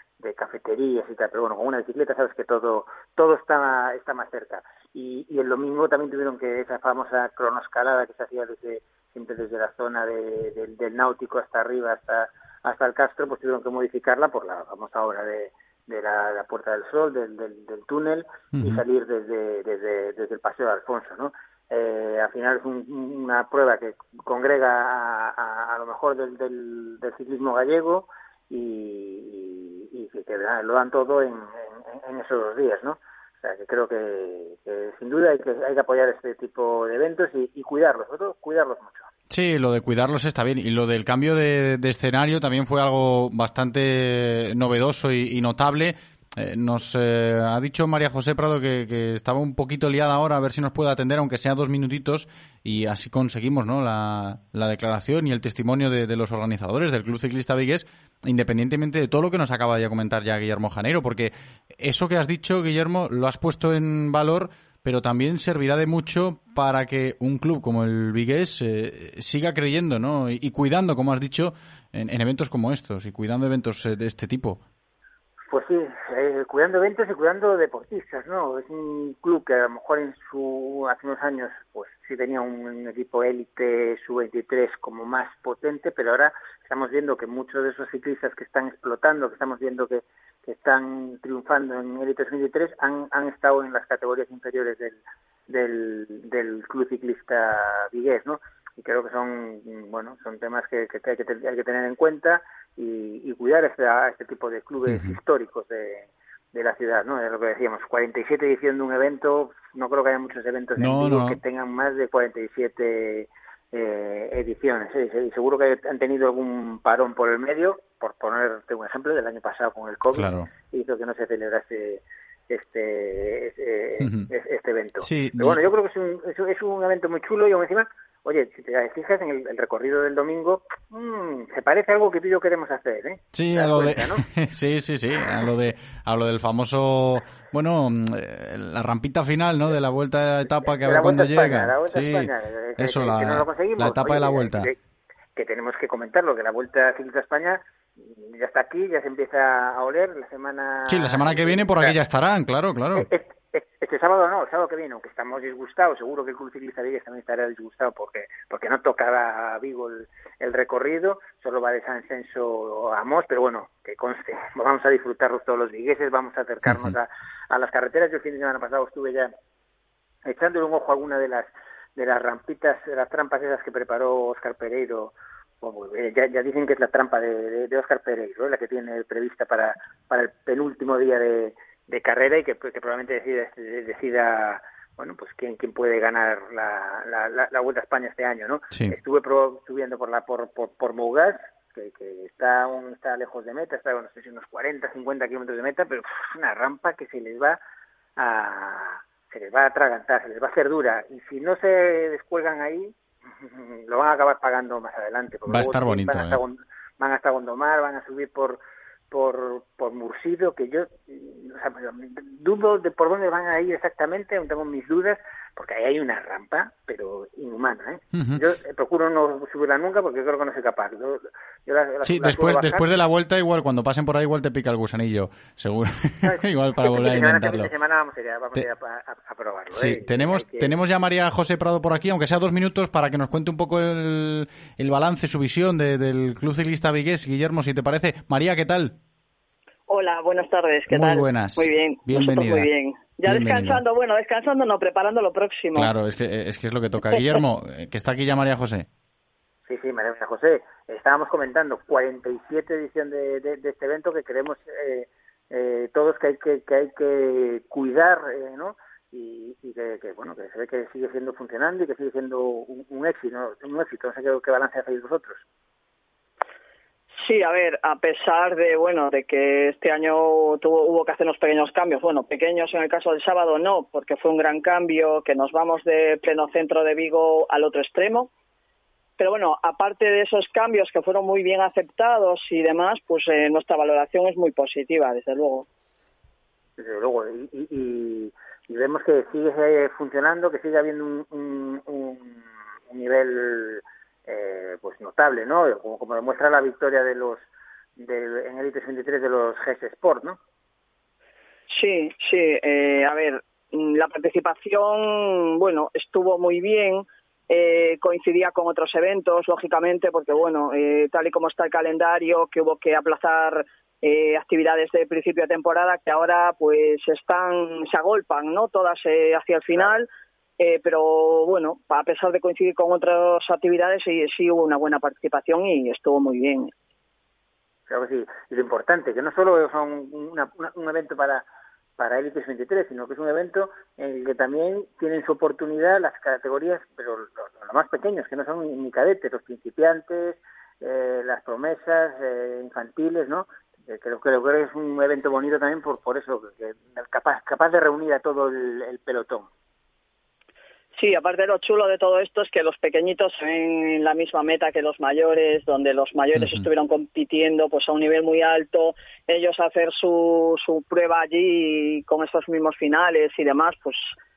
de cafeterías y tal, pero bueno, con una bicicleta sabes que todo todo está está más cerca. Y, y el domingo también tuvieron que esa famosa cronoscalada que se hacía desde siempre desde la zona de- del- del náutico hasta arriba hasta hasta el Castro, pues tuvieron que modificarla por la famosa obra de, de la, la Puerta del Sol, del, del, del túnel y salir desde, desde, desde el Paseo de Alfonso, ¿no? Eh, al final es un- una prueba que congrega a, a- a lo mejor del, del, del ciclismo gallego y, y- y que, que lo dan todo en, en- en esos dos días, ¿no? O sea, que creo que, que sin duda hay que, hay que apoyar este tipo de eventos y, y cuidarlos, sobre todo cuidarlos mucho. Sí, lo de cuidarlos está bien. Y lo del cambio de, escenario también fue algo bastante novedoso y, notable. Eh, nos eh, ha dicho María José Prado que, estaba un poquito liada ahora, a ver si nos puede atender, aunque sea dos minutitos, y así conseguimos ¿no? la, la declaración y el testimonio de, de los organizadores del Club Ciclista Vigués, independientemente de todo lo que nos acaba de comentar ya Guillermo Janeiro, porque eso que has dicho, Guillermo, lo has puesto en valor pero también servirá de mucho para que un club como el Vigués eh, siga creyendo ¿no? y, cuidando, como has dicho, en, en eventos como estos y cuidando eventos eh, de este tipo. Pues sí, eh, cuidando eventos y cuidando deportistas, ¿no? Es un club que a lo mejor en su hace unos años pues sí tenía un, un equipo élite sub-23 como más potente, pero ahora estamos viendo que muchos de esos ciclistas que están explotando, que estamos viendo que, que están triunfando en élite sub-23 han, han estado en las categorías inferiores del, del, del club ciclista vigués, ¿no? Y creo que son, bueno, son temas que, que hay, que hay que tener en cuenta y, y cuidar este, a este tipo de clubes históricos de, de la ciudad, ¿no? Es lo que decíamos, 47 edición de un evento, no creo que haya muchos eventos No, en Vigo no. que tengan más de 47 eh, ediciones. ¿eh? Y seguro que han tenido algún parón por el medio, por ponerte un ejemplo, del año pasado con el COVID, Claro. hizo que no se celebrase este este, este evento. Sí, Pero bueno, yo creo que es un, es, un- es un evento muy chulo y aún encima, oye, si te fijas en el, el recorrido del domingo, mm, se parece a algo que tú y yo queremos hacer, ¿eh? Sí, ¿Te a lo de no? sí, sí, sí, a lo de a lo del famoso, bueno, mm, eh, la rampita final, ¿no? De la vuelta de etapa que a ver la cuándo España, llega. la Vuelta sí, España, eh, eso, que- la, que no lo conseguimos. la etapa Oye, de la vuelta. Que, que tenemos que comentarlo, que la Vuelta Ciclista España ya está aquí, ya se empieza a oler la semana... Sí, la semana que viene por aquí ya estarán, claro, claro. Este, sábado no, el sábado que viene, aunque estamos disgustados, seguro que el Club Ciclista Vigues también estará disgustado porque porque no tocará a Vigo el, el recorrido, solo va de San Censo a Mos, pero bueno, que conste, vamos a disfrutarlos todos los vigueses, vamos a acercarnos a, a las carreteras. Yo el fin de semana pasado estuve ya echándole un ojo a alguna de las de las rampitas, de las trampas esas que preparó Oscar Pereiro. Eh, ya, ya dicen que es la trampa de, de, de Oscar Pereiro, ¿eh? la que tiene prevista para, para el penúltimo día de, de carrera y que, que probablemente decida, decida bueno, pues quién, quién puede ganar la, la, la, la Vuelta a España este año, ¿no? Sí. Estuve pro- subiendo por la por, por, por Mougas, que, que está aún está lejos de meta, está no sé si unos 40, 50 kilómetros de meta, pero pff, una rampa que se les va a se les va a atragantar, se les va a hacer dura y si no se descuelgan ahí lo van a acabar pagando más adelante. porque Va a estar bonito, Van hasta, ¿eh? Gond- van hasta Gondomar, van a subir por por por Mursido, que yo dudo de por dónde van a ir exactamente, tengo mis dudas, porque ahí hay una rampa, pero inhumana. ¿eh? Yo eh, procuro no subirla nunca porque creo que no soy capaz. Yo, yo la- la- Sí, la después, después de la vuelta, igual, cuando pasen por ahí, igual te pica el gusanillo, seguro. igual para Este volver a intentarlo. semana vamos a ir a, vamos a, Te- ir a, a- a probarlo. Sí, ¿eh? tenemos, que- tenemos ya a María José Prado por aquí, aunque sea dos minutos, para que nos cuente un poco el, el balance, su visión de- del Club Ciclista Vigués. Guillermo, si te parece. María, ¿qué tal? Hola, buenas tardes, ¿qué Muy tal? buenas. Muy bien, nosotros Bienvenida. muy bien. Ya descansando, bueno, descansando no, preparando lo próximo. Claro, es que, es que es lo que toca. Guillermo, eh, que está aquí ya María José. Sí, sí, María José José. Estábamos comentando 47 edición de, de- de este evento que creemos eh, eh, todos que hay que, que hay que cuidar, eh, ¿no? Y, y que, que, bueno, que se ve que sigue siendo funcionando y que sigue siendo un, un éxito, ¿no? un éxito. No sé qué, qué balance hacéis vosotros. Sí, a ver, a pesar de bueno de que este año hubo que hacer unos pequeños cambios, bueno, pequeños en el caso del sábado no, porque fue un gran cambio que nos vamos de pleno centro de Vigo al otro extremo. Pero bueno, aparte de esos cambios que fueron muy bien aceptados y demás, pues eh, nuestra valoración es muy positiva, desde luego. desde luego, y, y- y- vemos que sigue eh, funcionando, que sigue habiendo un nivel eh, pues notable, ¿no? Como, como demuestra la victoria de los de, en Elite 23 de los GS Sport, ¿no? Sí, sí. eh, a ver, la participación, bueno, estuvo muy bien. eh, coincidía con otros eventos, lógicamente, porque, bueno, eh, tal y como está el calendario, que hubo que aplazar eh, actividades de principio de temporada que ahora, pues, están, se agolpan, ¿no? Todas hacia el final. Eh, pero bueno, a pesar de coincidir con otras actividades, sí, hubo una buena participación y estuvo muy bien. Creo que sí. Y lo importante, que no solo es un, una- un evento para para Elite 23, sino que es un evento en el que también tienen su oportunidad las categorías, pero los, los más pequeños, que no son ni cadetes, los principiantes, eh, las promesas eh, infantiles, ¿no? Eh, creo, creo que es un evento bonito también por, por eso, que, que capaz, capaz de reunir a todo el pelotón. Sí, aparte lo chulo de todo esto es que los pequeñitos en la misma meta que los mayores, donde los mayores estuvieron compitiendo pues a un nivel muy alto, ellos hacer su, su prueba allí con estos mismos finales y demás, pues